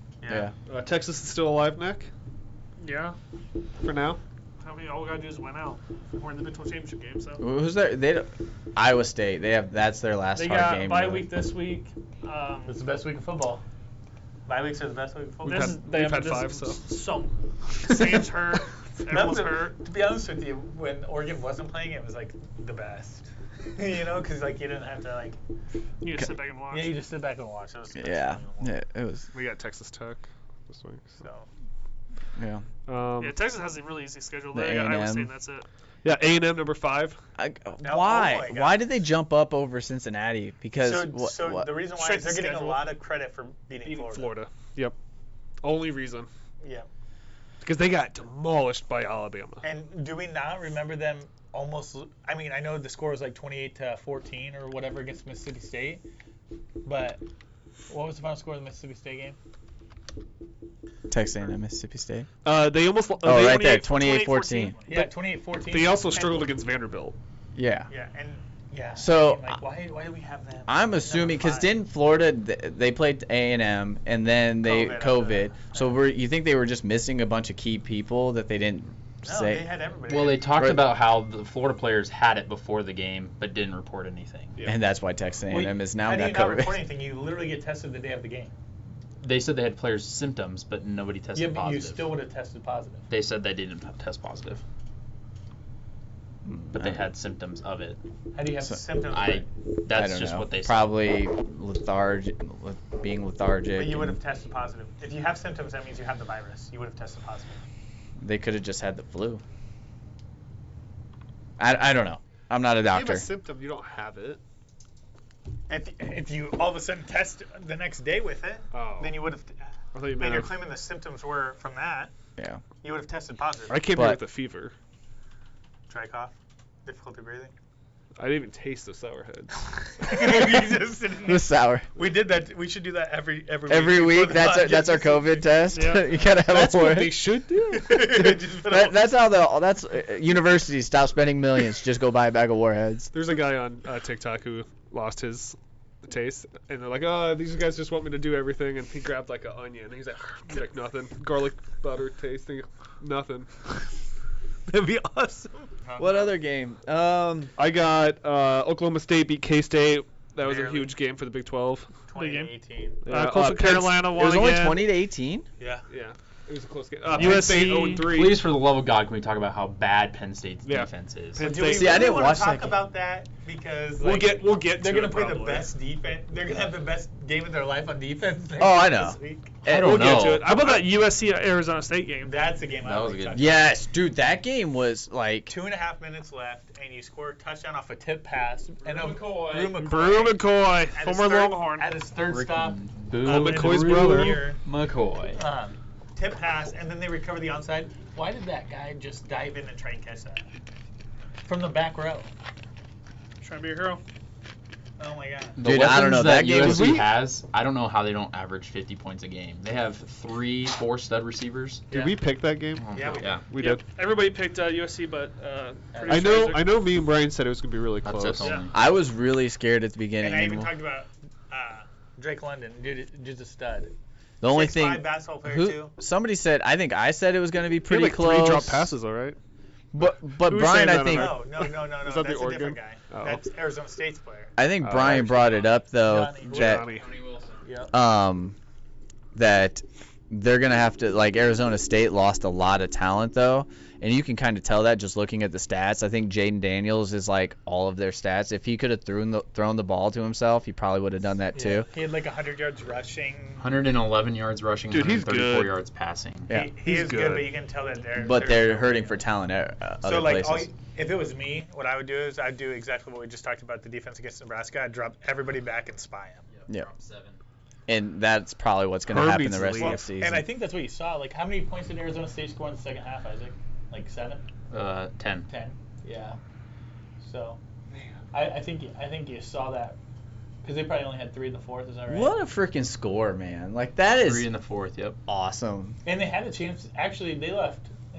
Yeah. Uh, Texas is still alive, Nick. Yeah. For now. I mean, all we gotta do is win out. We're in the Big 12 championship game, so. Who's their? They don't- Iowa State. They have. That's their last They hard got game. bye really. week this week. Um, It's the best week of football. My weeks are the best week of football. this is, they we've had have, this five, is so. So Sam's hurt. Everyone's hurt. To be honest with you, when Oregon wasn't playing, it was like the best. you know, because like you didn't have to like You just sit back and watch. yeah, you just sit back and watch. It was the best Yeah. thing in the yeah. world. It was. We got Texas Tech this week. So Yeah. So. Um, Yeah, Texas has a really easy schedule. The They got Iowa A&M. State, and that's it. yeah, A and M number five. I, Now- why? oh my why God. did they jump up over Cincinnati? Because so, wha- so wha- the reason why Straight is they're getting a schedule. lot of credit for beating, Beating Florida. Florida. Yep. Only reason Yeah. because they got demolished by Alabama. And do we not remember them almost? I mean, I know the score was like 28 to 14 or whatever against Mississippi State, but what was the final score of the Mississippi State game? Texas A&M, Mississippi State. Uh, they almost. lo- Oh, they right there, 28 28-14. Yeah, 28 14. They also struggled against Vanderbilt. Yeah. Yeah, and Yeah. So, I mean, like, why why do we have them? I'm Number assuming because five. didn't Florida th- they played A and M and then they COVID, COVID. uh, so were you think they were just missing a bunch of key people that they didn't no, say? they had everybody. Well, they talked Right. about how the Florida players had it before the game but didn't report anything. And that's why Texas A Well, and M is now how do got you not report COVID. anything? You literally get tested the day of the game. They said they had players' symptoms, but nobody tested Yeah, but positive. you still would have tested positive. They said they didn't test positive, but Hmm. they had symptoms of it. How do you have So- symptoms? I. I That's don't just know. what they said. Probably lethargic, leth- being lethargic. But you would and have tested positive. If you have symptoms, that means you have the virus. You would have tested positive. they could have just had the flu. I, I don't know. I'm not a You have doctor. a symptom, you don't have it. If, if you all of a sudden test the next day with it, Oh. then you would have. I thought you But meant. you're claiming the symptoms were from that. Yeah. You would have tested positive. I came But- here with a fever. Dry cough, difficulty breathing. I didn't even taste the sour head. You just didn't- The sour. we did that. We should do that every every week. Every before week, the that's our, podcast. that's our COVID test. Yeah. you gotta have That's a what warning. they should do. Just put That, a- that's how the that's uh, universities stop spending millions. Just go buy a bag of warheads. There's a guy on uh, TikTok who lost his taste, and they're like, "Oh, these guys just want me to do everything." And he grabbed like an onion, and he's like, he's like nothing, garlic butter tasting, nothing. That'd be awesome. Uh-huh. What other game? Um, I got uh, Oklahoma State beat K State. That was a Barely. huge game for the Big 12. 2018. Uh, Coastal Penn- Carolina it won was only again. twenty to eighteen. Yeah. Yeah, it was a close game. Uh, Penn USC State 0 3. Please, for the love of God, can we talk about how bad Penn State's Yeah. defense is? Penn- Do we See, I really didn't wanna watch that talk game. about that because like, We'll get we'll get. They're to gonna it play the probably. best defense. They're gonna have the best game of their life on defense. next- Oh, I know. This week. I don't Uh, we'll get to know. it. How about that USC uh, Arizona State game? That's a game. That I was would a good- touch. Yes, dude, that game was like Two and a half minutes left, and you score a touchdown off a tip pass and a McCoy. Brew McCoy. Brew McCoy, at his former third- Longhorn. At his third stop. Um, Boo Uh, Oh, McCoy's brother. Here, McCoy. um, tip pass, and then they recover the onside. Why did that guy just dive in and try and catch that? From the back row. Trying to be a hero. Oh my god. The Dude, I don't weapons know, that game was USC weak. has. I don't know how they don't average 50 points a game. They have three, four stud receivers. Did Yeah. we pick that game? Yeah, we- We Yep. did. Everybody picked uh, USC, but uh, I know. producer I know. Me and Brian said it was gonna be really That's close. that's Yeah. only. I was really scared at the beginning. And I even Animal. talked about uh, Drake London. Dude, dude's a stud. the only 6'5" thing basketball player who, too. somebody said, I think I said it was going to be He had, pretty like close. Three drop passes, all right. But but Who was Brian, saying I that think on No, no, no, no, no. Is that the That's a different Oregon? guy. Oh. That's Arizona State's player. I think Uh, Brian brought it up though Johnny. that Johnny. um that they're gonna have to like Arizona State lost a lot of talent though, and you can kind of tell that just looking at the stats. I think Jaden Daniels is like all of their stats. If he could have thrown the thrown the ball to himself, he probably would have done that too. He had like 100 yards rushing. 111 yards rushing, Dude, he's 134 good. yards passing. Yeah. He, he He's is good. good. but you can tell that they're. But they're hurting for talent at uh, other So like, all places. you, if it was me, what I would do is I'd do exactly what we just talked about the defense against Nebraska. I'd drop everybody back and spy him. Yeah. Drop seven. and that's probably what's going to Herb happen needs the to rest of leave. the season. And I think that's what you saw. Like, how many points did Arizona State score in the second half, Isaac? Like seven, Uh, 10. ten. Yeah. So, I, I think I think you saw that because they probably only had three in the fourth. Is that right? what a freaking score, man! Like that Three is in the fourth, yep. awesome. And they had a chance. Actually, they left.